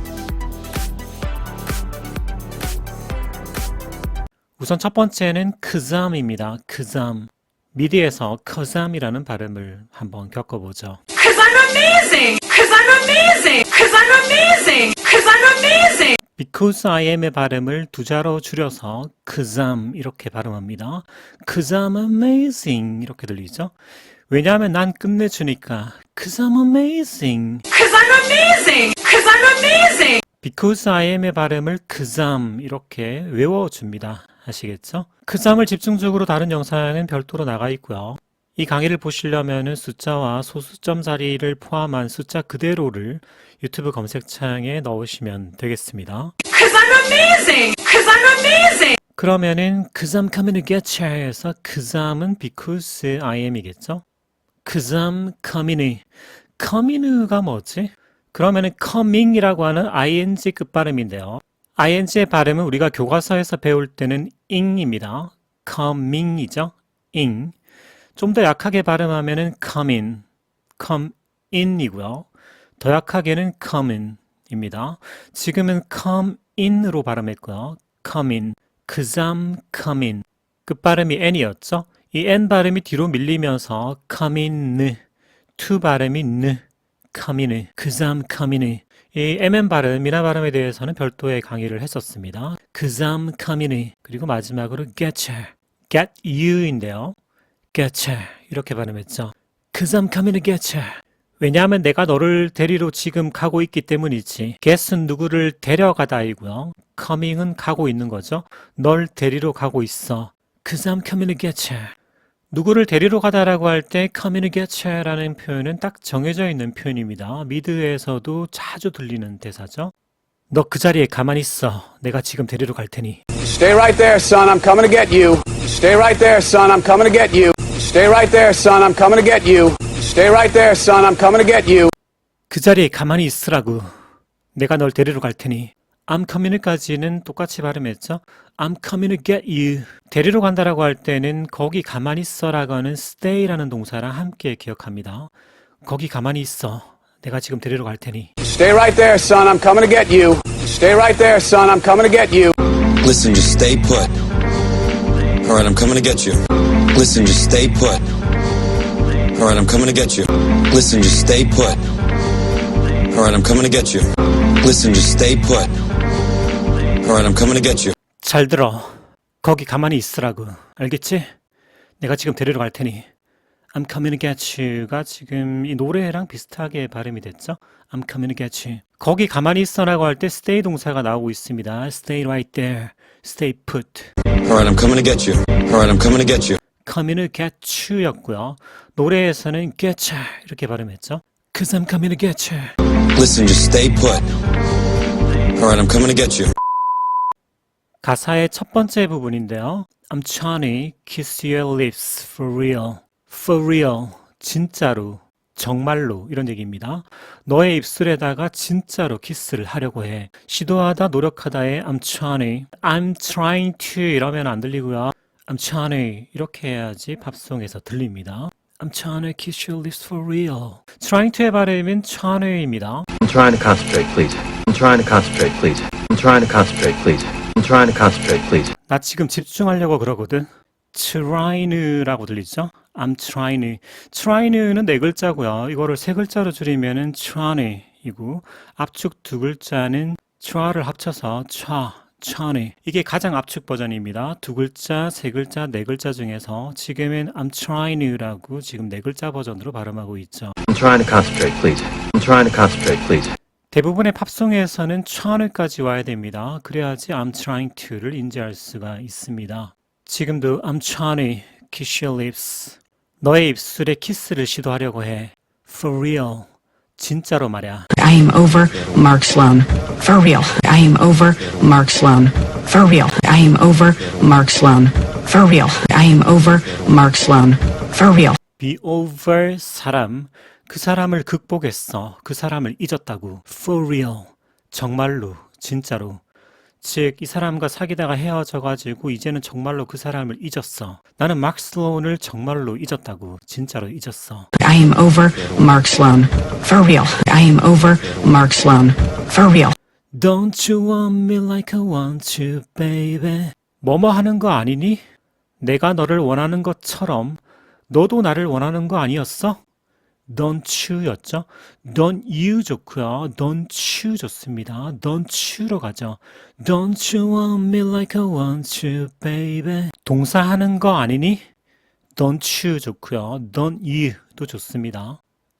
우선 첫 번째는 크잠입니다. 크잠. 미디에서 커잠이라는 발음을 한번 겪어보죠. I'm amazing! Cause I'm amazing! Cause I'm amazing! Cause I'm amazing! Because I am의 발음을 두 자로 줄여서 그잠 이렇게 발음합니다. 그잠 amazing 이렇게 들리죠? 왜냐하면 난 끝내주니까 그잠 amazing. Cause I'm amazing! Cause I'm amazing! Because I am의 발음을 그잠 이렇게 외워줍니다. 아시겠죠? 그잠을 집중적으로 다른 영상은 별도로 나가 있고요. 이 강의를 보시려면 숫자와 소수점 자리를 포함한 숫자 그대로를 유튜브 검색창에 넣으시면 되겠습니다. Cause I'm amazing! Cause I'm amazing! 그러면은 그잠 카메르 게차에서 그잠은 because I am이겠죠? 그잠 커미느 커미느가 뭐지? 그러면은 coming이라고 하는 ing 끝 발음인데요. ing의 발음은 우리가 교과서에서 배울 때는 ing입니다. coming이죠? ing. 좀 더 약하게 발음하면은 come in, come in이고요. 더 약하게는 come in입니다. 지금은 come in으로 발음했고요. come in. 그잠 come in. 끝 발음이 n이었죠? 이 n 발음이 뒤로 밀리면서 come in, to 발음이 n, come in, 그잠 come in. 이 mm 발음, 미나 발음에 대해서는 별도의 강의를 했었습니다. 그잠 in. 그리고 마지막으로 get you, get you인데요. Get you 이렇게 발음했죠. 그잠 come in, get you. 왜냐하면 내가 너를 데리러 지금 가고 있기 때문이지. get은 누구를 데려가다이고요. coming은 가고 있는 거죠. 널 데리러 가고 있어. Cause I'm coming to get you. 누구를 데리러 가다라고 할 때 coming to get you라는 표현은 딱 정해져 있는 표현입니다. 미드에서도 자주 들리는 대사죠. 너 그 자리에 가만히 있어. 내가 지금 데리러 갈 테니. Stay right there, son. I'm coming to get you. Stay right there, son. I'm coming to get you. Stay right there, son. I'm coming to get you. Stay right there, son. I'm coming to get you. 그 자리에 가만히 있으라고. 내가 널 데리러 갈 테니. I'm coming까지는 똑같이 발음했죠. I'm coming to get you. 데리러 간다라고 할 때는 거기 가만히 있어라고 하는 stay라는 동사랑 함께 기억합니다. 거기 가만히 있어. 내가 지금 데리러 갈 테니. Stay right there, son. I'm coming to get you. Stay right there, son. I'm coming to get you. Listen, just stay put. Alright, I'm coming to get you. Listen, just stay put. Alright, I'm coming to get you. Listen, just stay put. Alright, I'm coming to get you. Listen, just stay put. Alright, I'm coming to get you. 잘 들어. 거기 가만히 있으라고. 알겠지? 내가 지금 데리러 갈 테니. I'm coming to get you가 지금 이 노래랑 비슷하게 발음이 됐죠? I'm coming to get you. 거기 가만히 있어라고 할 때 stay 동사가 나오고 있습니다. Stay right there. Stay put. Alright, I'm coming to get you. Alright, I'm coming to get you. Coming to get you였고요. 노래에서는 get you 이렇게 발음했죠? Cause I'm coming to get you. Listen, just stay put. Alright, I'm coming to get you. 가사의 첫 번째 부분인데요. I'm trying to kiss your lips for real. For real. 진짜로. 정말로. 이런 얘기입니다. 너의 입술에다가 진짜로 키스를 하려고 해. 시도하다, 노력하다에 I'm trying. I'm trying to 이러면 안 들리고요. I'm trying. 이렇게 해야지 팝송에서 들립니다. I'm trying to kiss your lips for real. trying to의 발음은 trying입니다. I'm trying to concentrate, please. I'm trying to concentrate, please. I'm trying to concentrate, please. I'm trying to concentrate, please. 나 지금 집중하려고 그러거든. trying라고 들리죠? I'm trying. trying는 네 글자고요. 이거를 세 글자로 줄이면은 trying이고 압축 두 글자는 try를 합쳐서 try, trying. 이게 가장 압축 버전입니다. 두 글자, 세 글자, 네 글자 중에서 지금은 I'm trying라고 지금 네 글자 버전으로 발음하고 있죠. I'm trying to concentrate, please. I'm trying to concentrate, please. 대부분의 팝송에서는 trying까지 와야 됩니다. 그래야지 I'm trying to를 인지할 수가 있습니다. 지금도 I'm trying to kiss your lips. 너의 입술에 키스를 시도하려고 해. For real. 진짜로 말야. I am over Mark Sloan. For real. I am over Mark Sloan. For real. I am over Mark Sloan. For real. I am over Mark Sloan. For real. be over 사람. 그 사람을 극복했어. 그 사람을 잊었다고. For real. 정말로, 진짜로. 즉, 이 사람과 사귀다가 헤어져가지고 이제는 정말로 그 사람을 잊었어. 나는 마크 슬로운을 정말로 잊었다고. 진짜로 잊었어. I am over Mark Sloan. For real. I am over Mark Sloan. For real. Don't you want me like I want you, baby? 뭐뭐 하는 거 아니니? 내가 너를 원하는 것처럼 너도 나를 원하는 거 아니었어? Don't you였죠? Don't you 좋고요. Don't you 좋습니다. Don't you로 가죠. Don't you want me like I want you, baby? 동사 하는 거 아니니? Don't you 좋고요. Don't you도 좋습니다.